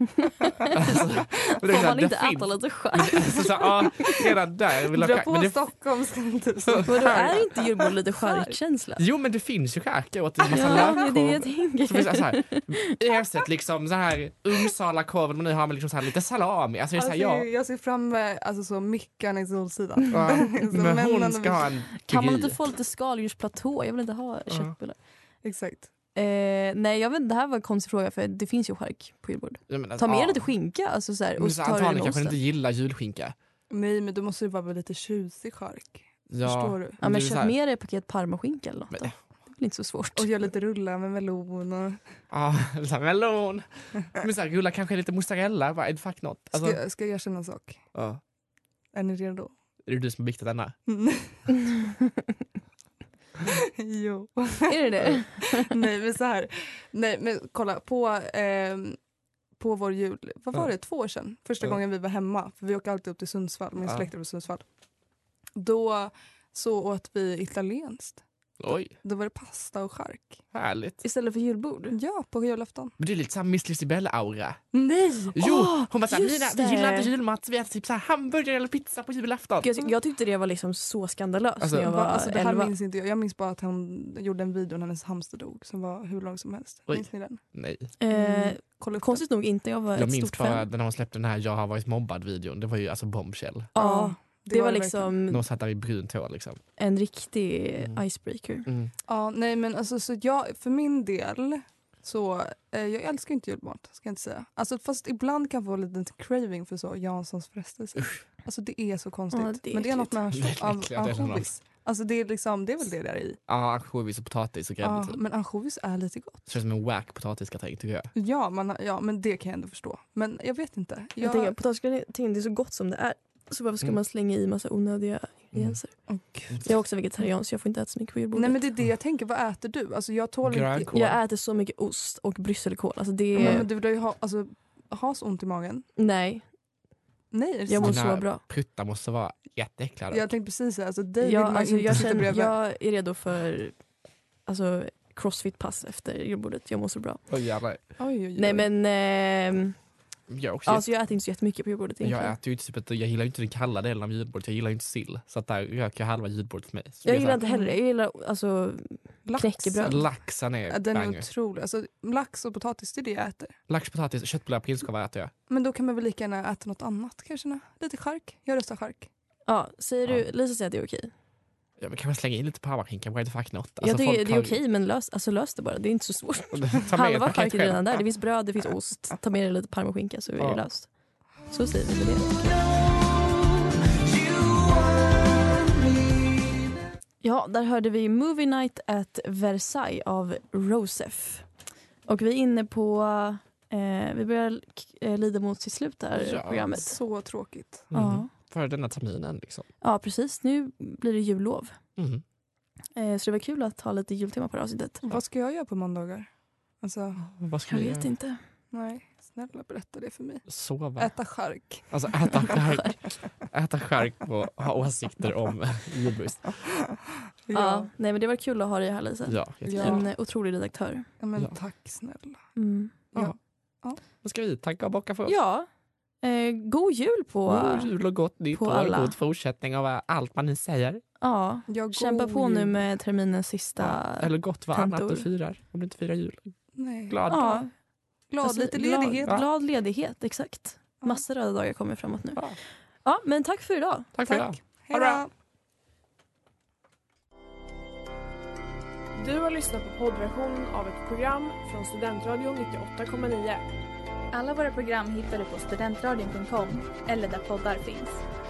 alltså, men det är så göra. Får här, man det inte finns- äta lite skärk? Alltså, så, ja, redan där vill jag Dra skär- på men det, Stockholm ska vi typ så. Vadå, är inte julbord lite skärkkänsla? Jo men det finns ju skärkar åt en massa Ja, det är det jag lökkorv. Så finns det tänker. så här, Ersätt liksom så här Uppsalakorven men nu har man liksom så här lite salami. Alltså, det är så Alltså, här, ja, Jag ser fram emot alltså, så Mickan i Solsidan. ja, Alltså, men männen hon och ska ha en Kan man inte gry. få lite skaldjursplatå? Jag vill inte ha köttbullar. Exakt. Eh, nej, jag vet, inte, det här var en konstig fråga för det finns ju skärk på julbord. Ja, men, alltså, Ta med ja. lite skinka alltså så här, Men och så så tar du antagligen den kanske inte osten. gillar julskinka. Nej men du måste ju vara lite tjusig chark. Ja. Förstår du? Ja, Det är men så köp här- med dig ett paket parmaskinka eller något Men- då. Det är väl inte så svårt. Och gör lite rullar med melon. Och... Ja, så här, melon. Men så här, rulla kanske lite mozzarella. Vad är det fuck not? Alltså, Ska, ska jag erkänna en sak? ja. Är ni redo? Är det du som har viktat denna? jo. Är det det? Nej men så här. Nej men kolla på, ehm, på vår jul, vad var Ja. det, två år sedan? Första Ja. gången vi var hemma, för vi åker alltid upp till Sundsvall, min Ja. släkt är från Sundsvall. Då så åt vi italienskt. Oj, Då var det pasta och chark. härligt. Istället för julbord? Ja, på julafton. Men det är lite såhär Miss Lisibella-aura. Nej! Jo, Åh, hon var såhär, just Nina, det." vi gillar inte julmat så vi äter typ såhär hamburgare eller pizza på julafton. Jag, ty- jag tyckte det var liksom så skandalöst Alltså, när jag Va, var alltså, det här 11. minns inte jag. Jag minns bara att hon gjorde en video när hennes hamster dog som var hur lång som helst. Oj. Minns ni den? Nej, Eh, Kolla upp konstigt nog inte, jag var Mm. jag ett minns stort bara fan. när hon släppte den här jag har varit mobbad-videon. Det var ju alltså bombshell. den. Ja, det, var verkligen. liksom När hon satt där i brunt hår liksom. en riktig Mm. icebreaker. Mm. Ja, nej men alltså så jag, för min del Så eh, jag älskar inte julmat, ska jag inte säga. Alltså, fast ibland kan jag få en liten craving för så Janssons frestelse. Alltså det är så konstigt. Ja, det är Men det är något med äckligt. ansjo- Det är äckliga av delarna. ansjovis. Alltså det är liksom, det är väl det där i. Ja, ansjovis och potatis och grädde Ja, typ. men ansjovis är lite gott. Det känns som en wack potatisgratäng tycker jag. Ja, man, har- ja, men det kan jag ändå förstå. Men jag vet inte. Jag tänker potatisgratäng det är så gott som det är. Så varför ska Mm. man slänga i massa onödiga ingredienser? Åh, gud. Jag är också vegetarian så jag får inte äta så mycket på julbordet. Nej men det är det jag tänker, vad äter du? Alltså jag tål inte... Grönkål. Jag äter så mycket ost och brysselkål. Alltså det Men, men du vill ju ha, alltså, ha så ont i magen. Nej, Nej, är det jag mår sant? Dina så bra. pruttar måste vara jätteäckliga. Jag tänkte precis säga, alltså dig vill Jag, man alltså, inte jag, sitta känner, bredvid. jag är redo för alltså, crossfit-pass efter julbordet. Jag mår så bra. Oj, jävlar. Oj, oj, oj. Nej men, ehm, Jag, är också alltså, jag äter inte så jättemycket på julbordet jätte- jag egentligen. äter ju inte typ, ett- jag gillar ju inte den kalla delen av julbordet. Jag gillar ju inte sill. Så att där röker jag halva julbordet för mig. Så Jag det är så gillar här- inte heller det. Jag gillar alltså, knäckebröd. Laxen är Ja, Den är banger. otrolig. Alltså, lax och potatis, det är det jag äter. Lax, potatis, köttbullar, prinskorvar äter jag. Men då kan man väl lika gärna äta något annat kanske? Nej? Lite chark. Jag röstar chark. ja, säger du, Ja. Lisa säger att det är okej. Ja, men kan man slänga in lite powerhinken? Why the fuck not? jag tycker Alltså, folk det är har- okej men lös, alltså, lös det bara. Det är inte så svårt. Ta med ett Halva paket charken är själv. redan där. Det finns bröd, det finns ost. Ta med dig lite parmaskinka så är Ja. det löst. Så säger vi det. Ja, där hörde vi Movie Night at Versailles av Rosef. Och vi är inne på... Eh, vi börjar eh, lida mot sitt slut det här Ja. programmet. Så tråkigt. Ja. Mm. För denna terminen liksom. ja, precis. Nu blir det jullov. Mm. Eh, så det var kul att ha lite jultema på det här avsnittet. Vad ska jag göra på måndagar? Alltså, Vad ska Jag vi vet göra? inte. nej. Snälla berätta det för mig. Sova. Äta chark. Alltså äta skärk. äta skärk och ha åsikter om julbrist. Ja. nej, men det var kul att ha dig här, Lisa. Ja, jättekul. Ja. En eh, otrolig redaktör. Ja, men Ja. tack snälla. Mm. Vad ska vi tacka och bocka för oss? Ja. Eh, god jul på... God jul och gott nytt På år. alla. God fortsättning av eh, allt man nu säger. Ja. Ja, god Kämpa på nu jul. med terminens sista... Eller gott vad annat du tantor. firar. Om du inte firar jul. Nej. Glad Ja, Glad, alltså, lite glad- ledighet. Glad, ledighet, exakt. Massa röda dagar kommer framåt nu. Ja. Ja, men tack för idag. Tack för idag. Hej då. Du har lyssnat på poddversionen av ett program från Studentradion 98,9. Alla våra program hittar du på studentradion.com eller där poddar finns.